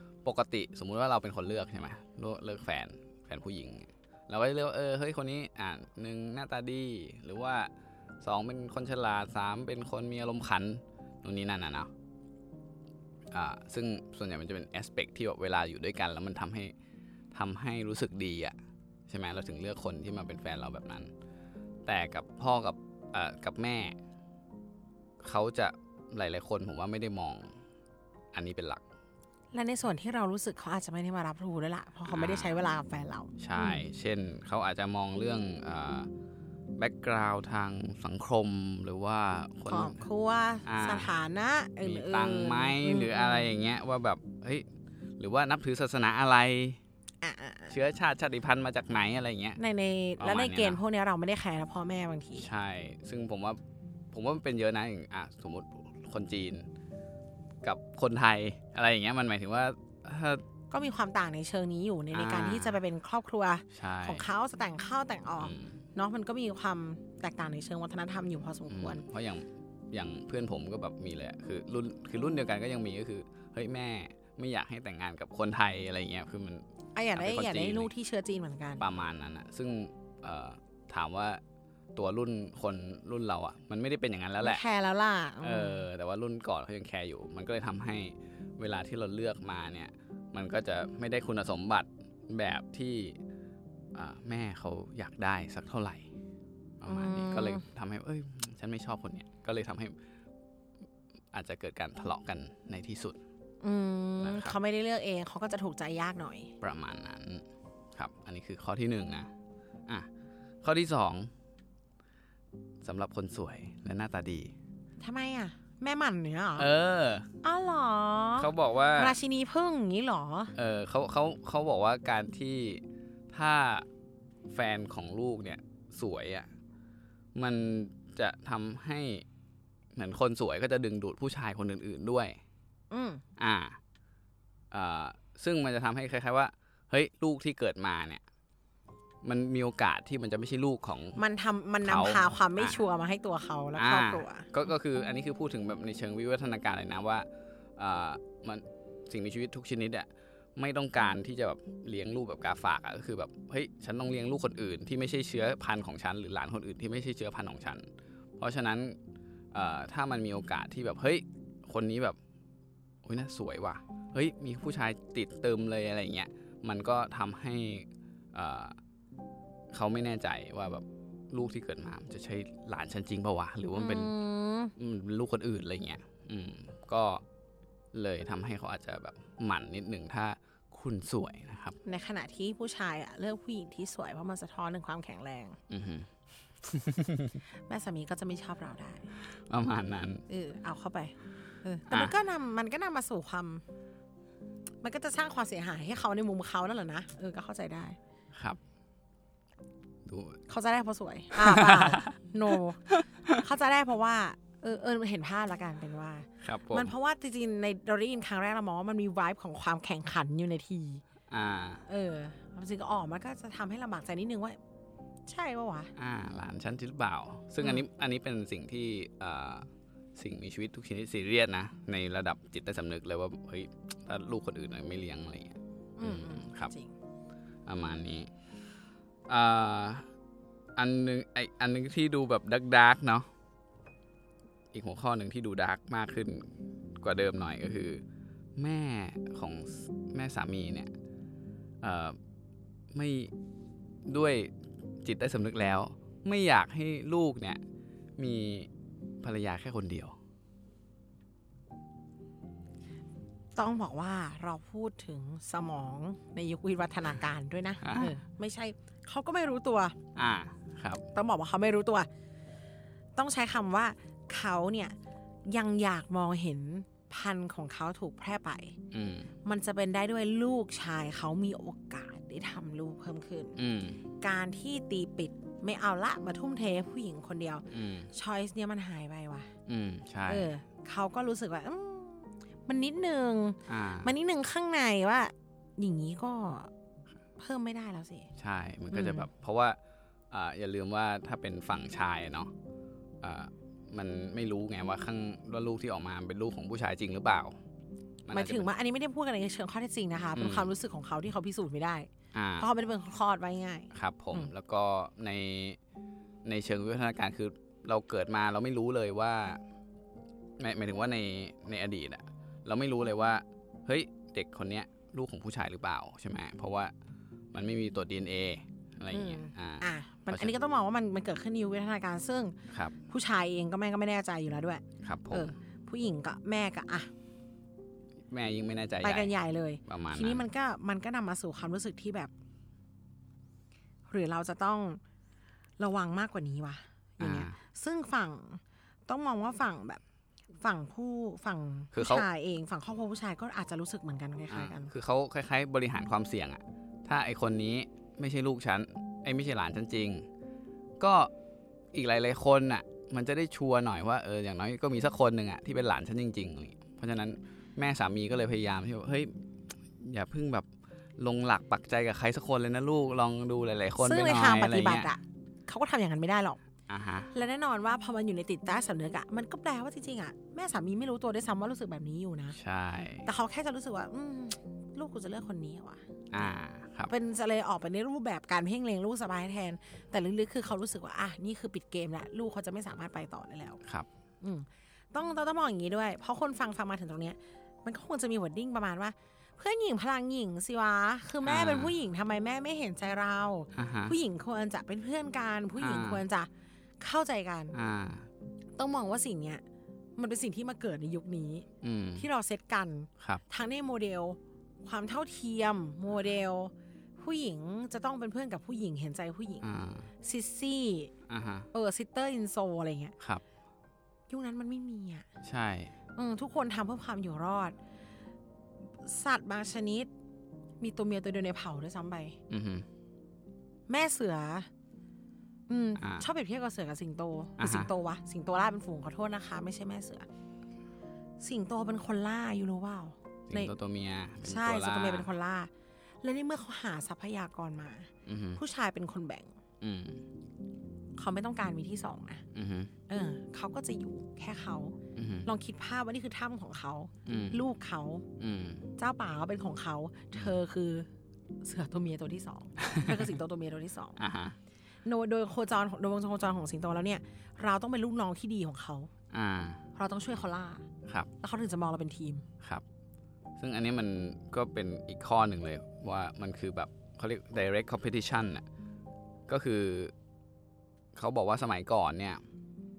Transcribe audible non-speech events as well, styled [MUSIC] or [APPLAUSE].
ปกติสมมุติว่าเราเป็นคนเลือกใช่ไหมเลือกเลือกแฟนแฟนผู้หญิง เราก็จะเลือกว่าเออเฮ้ยคนนี้อ่าหนึ่งหน้าตาดี หรือว่าสองเป็นคนฉลาดสามเป็นคนมีอารมณ์ขันนู่นนี่นั่นนะเนาะอ่าซึ่งส่วนใหญ่มันจะเป็นแอสเปกที่แบบเวลาอยู่ด้วยกัน แล้วมันทำให้ทำให้รู้สึกดีอะใช่ไหมเราถึงเลือกคนที่มาเป็นแฟนเราแบบนั้น แต่กับพ่อกับเอ่อกับแม่ เขาจะหลาย ๆ คนผมว่าไม่ได้มองอันนี้เป็นหลัก และในส่วนที่เรารู้สึกเขาอาจจะไม่ได้มารับรู้ด้วยล่ะ เพราะเขาไม่ได้ใช้เวลากับแฟนเรา ใช่ เช่น เขาอาจจะมองเรื่องแบ็กกราวทางสังคมหรือว่าคน ครอบครัว อ่า สถานะอื่น มี ๆ ตังค์ไหมหรืออะไรอย่างเงี้ยว่าแบบเฮ้ยหรือว่านับถือศาสนาอะไร อ่ะอ่ะอ่ะ เชื้อชาติชาติพันธุ์มาจากไหนอะไรเงี้ย ในในและ ประมาณ ใน เนี้ย เกณฑ์ นะ พวกเนี้ยเราไม่ได้แคร์นะพ่อแม่บางที ใช่ ซึ่งผมว่าผมว่ามันเป็นเยอะนะอย่างอ่ะสมมติคนจีนกับคนไทยอะไรอย่างเงี้ยมันหมายถึงว่าถ้า ก็มีความต่างในเชิงนี้อยู่ในในการ อ่า ที่จะไปเป็นครอบครัว ใช่ ของเขาจะแต่งเข้าแต่งออก อืม เนาะมันก็มีความแตกต่างในเชิงวัฒนธรรมอยู่พอสมควร อืมเพราะอย่างอย่างเพื่อนผมก็แบบมีเลยอะคือรุ่นคือรุ่นเดียวกันก็ยังมีก็คือเฮ้ยแม่ไม่อยากให้แต่งงานกับคนไทยอะไรเงี้ยคือมัน ไอ้อยากได้ เป็นคน อยากได้ จีน ลูกที่เชื้อจีนเหมือนกัน ประมาณนั้นอะซึ่งเอ่อถามว่าตัวรุ่นคนรุ่นเราอะมันไม่ได้เป็นอย่างนั้นแล้วแหละ แคร์แล้วล่ะ เออแต่ว่ารุ่นก่อนเขายังแคร์อยู่ มันก็เลยทำให้เวลาที่เราเลือกมาเนี่ยมันก็จะไม่ได้คุณสมบัติแบบที่อ่าแม่เขาอยากได้สักเท่าไหร่ประมาณนี้ก็เลยทำให้เอ้ยฉันไม่ชอบคนเนี้ยก็เลยทำให้ อาจจะเกิดการทะเลาะกันในที่สุด อืม นะครับ เขาไม่ได้เลือกเองเขาก็จะถูกใจยากหน่อย ประมาณนั้นครับ อันนี้คือข้อที่หนึ่งนะอ่ะข้อที่สองสำหรับคนสวยและหน้าตาดี ทำไมอ่ะ แม่หมันเนี่ยเหรอ เออ อ้าวเหรอ เขาบอกว่า ราชินีพึ่งอย่างนี้เหรอ เออเขาเขาเขาบอกว่าการที่ถ้าแฟนของลูกเนี่ยสวยอะ่ะมันจะทำให้เหมือนคนสวยก็จะดึงดูดผู้ชายคนอื่นๆด้วย อืม อ่าอ่าซึ่งมันจะทำให้คล้ายๆว่า เฮ้ย ลูกที่เกิดมาเนี่ย มันมีโอกาสที่มันจะไม่ใช่ลูกของ มันทำมันนำ เขา พาความไม่ อ่ะ ชัวร์มาให้ตัวเขาและครอบครัว ก็ก็คืออันนี้คือพูดถึงแบบในเชิงวิวัฒนาการเลยนะว่าอ่ามันสิ่งมีชีวิตทุกชนิดอะไม่ต้องการที่จะแบบเลี้ยงลูกแบบกาฝากอะก็คือแบบเฮ้ยฉันต้องเลี้ยงลูกคนอื่น ที่ไม่ใช่เชื้อพันธุ์ของฉัน หรือหลานคนอื่นที่ไม่ใช่เชื้อพันธุ์ของฉัน เพราะฉะนั้นเอ่อถ้ามันมีโอกาสที่แบบเฮ้ยคนนี้แบบโอ้ยน่าสวยว่ะเฮ้ยมีผู้ชายติดเติมเลยอะไรอย่างเงี้ยมันก็ทำให้เอ่อเขาไม่แน่ใจว่าแบบลูกที่เกิดมามันจะใช่หลานฉันจริงเปล่าวะหรือว่ามันเป็น อืม อืมลูกคนอื่นอะไรเงี้ย อืม ก็เลยทำให้เขาอาจจะแบบหมั่นนิดหนึ่งถ้าคุณสวยนะครับ ในขณะที่ผู้ชายอะเลือกผู้หญิงที่สวยเพราะมันสะท้อนถึงความแข็งแรง อือหือ แม่สามีก็จะไม่ชอบเราได้ ประมาณนั้น เออเอาเข้าไปเออแต่มัน อ่ะ ก็นำมันก็นำมาสู่ความ มันก็จะสร้างความเสียหายให้เขาในมุมเขานั่นแหละนะเออก็เข้าใจได้ ครับ ดู เขาจะได้เพราะสวย อ่าป่า [LAUGHS] no เขาจะได้เพราะว่า เออเออเห็นภาพละกันเป็นว่า ครับผม มันเพราะว่าจริงๆในเราได้ยินครั้งแรกเรามองว่ามันมีวายของความแข่งขันอยู่ในที อ่า เออจริงๆก็ออกมันก็จะทำให้ลำบากใจนิดนึงว่า ใช่ปะวะ อ่า หลานฉันจริงหรือเปล่า ซึ่งอันนี้อันนี้เป็นสิ่งที่เอ่อสิ่งมีชีวิตทุกชนิดซีเรียสนะ ในระดับจิตใต้สำนึกเลยว่าเฮ้ยถ้าลูกคนอื่นไม่เลี้ยงอะไรเงี้ย อืม อืมครับ จริง ประมาณนี้อ่าอันหนึงไออันหนึงที่ดูแบบดักดักๆเนาะ อีกหัวข้อหนึ่งที่ดูดักมากขึ้นกว่าเดิมหน่อยก็คือ แม่ของสแม่สามีเนี่ยเอ่อไม่ด้วยจิตได้สำนึกแล้ว ไม่อยากให้ลูกเนี่ย มีภรรยาแค่คนเดียว ต้องบอกว่าเราพูดถึงสมองในยุควิวัฒนาการด้วยนะ อ่ะ เออไม่ใช่เขาก็ไม่รู้ตัว อ่าครับ ต้องบอกว่าเขาไม่รู้ตัว ต้องใช้คำว่าเขาเนี่ยยังอยากมองเห็นพันธุ์ของเขาถูกแพร่ไป อืม มันจะเป็นได้ด้วยลูกชายเขามีโอกาสได้ทำลูกเพิ่มขึ้น อืม การที่ตีปิดไม่เอาละมาทุ่มเทผู้หญิงคนเดียว อืม ชอยส์เนี่ยมันหายไปว่ะ อืม ใช่ เออเขาก็รู้สึกว่าอืมมันนิดนึง อ่า มันนิดนึงข้างในว่า อย่างนี้ก็เพิ่มไม่ได้แล้วสิ ใช่ มันก็จะ อืม แบบ เพราะว่าอ่าอย่าลืมว่าถ้าเป็นฝั่งชายอะเนาะอ่ามันไม่รู้ไงว่าข้างว่าลูกที่ออกมาเป็นลูกของผู้ชายจริงหรือเปล่า มั หมาย อจจะ ถึง เป็น ว่าอันนี้ไม่ได้พูดกันในเชิงข้อเท็จจริงนะคะเป็น อืม ความรู้สึกของเขาที่เขาพิสูจน์ไม่ได้ อ่า เพราะเขาไม่ได้เป็นคนคลอดไว้ง่าย ครับผม อืม แล้วก็ในในเชิงวิวัฒนาการคือเราเกิดมาเราไม่รู้เลยว่าหมายหมายถึงว่าในในอดีตอะเราไม่รู้เลยว่า เฮ้ยเด็กคนเนี้ยลูกของผู้ชายหรือเปล่าใช่ไหมเพราะว่ามันไม่มีตัว DNA อะไรอย่างเงี้ยอ่า อ่ะมัน เพราะฉะนั้น อันนี้ก็ต้องมองว่ามันมันเกิดขึ้นในยุควิวัฒนาการ ซึ่ง ครับ ผู้ชายเองก็แม่ก็ไม่แน่ใจอยู่แล้วด้วย ครับผ เอ ม อ ผู้หญิงก็แม่ก็อ่ะ แม่ยิ่งไม่แน่ใจ ไปกันใหใหญ่ญ่เลย ประมาณ ทีนี้ นั้ มันก็มันก็นำมาสู่ความรู้สึกที่แบบ หรือเราจะต้องระวังมากกว่านี้วะอย่างเงี้ย อ่า ซึ่งฝั่งต้องมองว่าฝั่งแบบ ฝั่งผู้ฝั่ง คือ ผู้ เขา ชายเอง ฝั่งครอบครัวผู้ชายก็อาจจะรู้สึกเหมือนกันค อ่า ล้ายๆกัน คือเขาคล้ายๆ บริหารความเสี่ยงอะถ้าไอคนนี้ไม่ใช่ลูกฉันไอยไม่ใช่หลานฉันจริง ก็อีกหลาย ๆ คนอะมันจะได้ชัวร์หน่อยว่าเอออย่างน้อยก็มีสักคนหนึ่งอะที่เป็นหลานฉันจริงๆอะไรอย่างเงี้ยเพราะฉะนั้นแม่สามีก็เลยพยายามที่ว่าเฮ้ยอย่าเพิ่งแบบลงหลักปักใจกับใครสักคนเลยนะลูกลองดูหลาย ๆ คน ซึ่ง ไปในหน่อย ทางป อะไร ฏิบั เงี้ ติ ย อ่ะเขาก็ทำอย่างนั้นไม่ได้หรอก อ่าฮะ และแน่นอนว่าพอมันอยู่ในติดใต้สำนึกอะมันก็แปลว่าจริงๆอะแม่สามีไม่รู้ตัวด้วยซ้ำว่ารู้สึกแบบนี้อยู่นะ ใช่ แต่เขาแค่จะรู้สึกว่า อืมลูกกูจะเลือกคนนี้เหรอวะ อ่าครับ เป็นจะเลยออกไปในรูปแบบการเพ่งเล็งลูกสบายแทน แต่ลึกๆคือเขารู้สึกว่าอ่ะนี่คือปิดเกมละลูกเขาจะไม่สามารถไปต่อได้แล้ว ครับ อืมต้องต้องต้องมองอย่างนี้ด้วย เพราะคนฟังฟังมาถึงตรงเนี้ย มันก็คงจะมีวอดดิ้งประมาณว่า เพื่อนหญิงพลังหญิงสิวะคือแม่ อ่า เป็นผู้หญิงทำไมแม่ไม่เห็นใจเรา อ่าฮะ ผู้หญิงควรจะเป็นเพื่อนกันผู้หญิง อ่า ควรจะเข้าใจกัน อ่า ต้องมองว่าสิ่งเนี้ยมันเป็นสิ่งที่มาเกิดในยุคนี้ อืม ที่เราเซตกัน ครับ ทั้งในโมเดล ความเท่าเทียม โมเดล ผู้หญิงจะต้องเป็นเพื่อนกับผู้หญิงเห็นใจผู้หญิง อ่า ซิสซี่ อ่าฮะ เออซิสเตอร์อินโซอะไรเงี้ย ครับ ยุคนั้นมันไม่มีอ่ะ ใช่ อืมทุกคนทำเพื่อความอยู่รอด สัตว์บางชนิด มีตัวเมียตัวเดียวในเผ่าด้วยซ้ำไป อือฮึ แม่เสือ อืม อ่า ชอบเปรียบเทียบกับเสือกับสิงโตห อ่า รือ ฮะ สิงโตวะสิงโตล่าเป็นฝูงขอโทษนะคะ ไม่ใช่แม่เสือ สิงโตเป็นคนล่าอยู่รู้เปล่า สิงโตตัวเมียเป็น ใช่ ตัว สิง ล่า โตเมียเป็นคนล่า และในเมื่อเขาหาทรัพยากรมา อือฮึ ผู้ชายเป็นคนแบ่ง อืม เขาไม่ต้องการมีที่สองนะ อือฮึ เออเขาก็จะอยู่แค่เขา อือฮึ ลองคิดภาพว่านี่คือถ้ำของเขา อืม ลูกเขา อืม เจ้าป่าเขาเป็นของเขา เธอคือเสือตัวเมียตัวที่สอง เธอคือสิงโตตัวเมียตัวที่สอง อ่าฮะ โดยโดยโคจรของโดยวงโคจรของสิงโตแล้วเนี่ย เราต้องเป็นลูกน้องที่ดีของเขา อ่า เราต้องช่วยเขาล่า ครับ แล้วเขาถึงจะมองเราเป็นทีม ครับ ซึ่งอันนี้มันก็เป็นอีกข้อหนึ่งเลยว่ามันคือแบบเขาเรียก direct competition น่ะก็คือเขาบอกว่าสมัยก่อนเนี่ย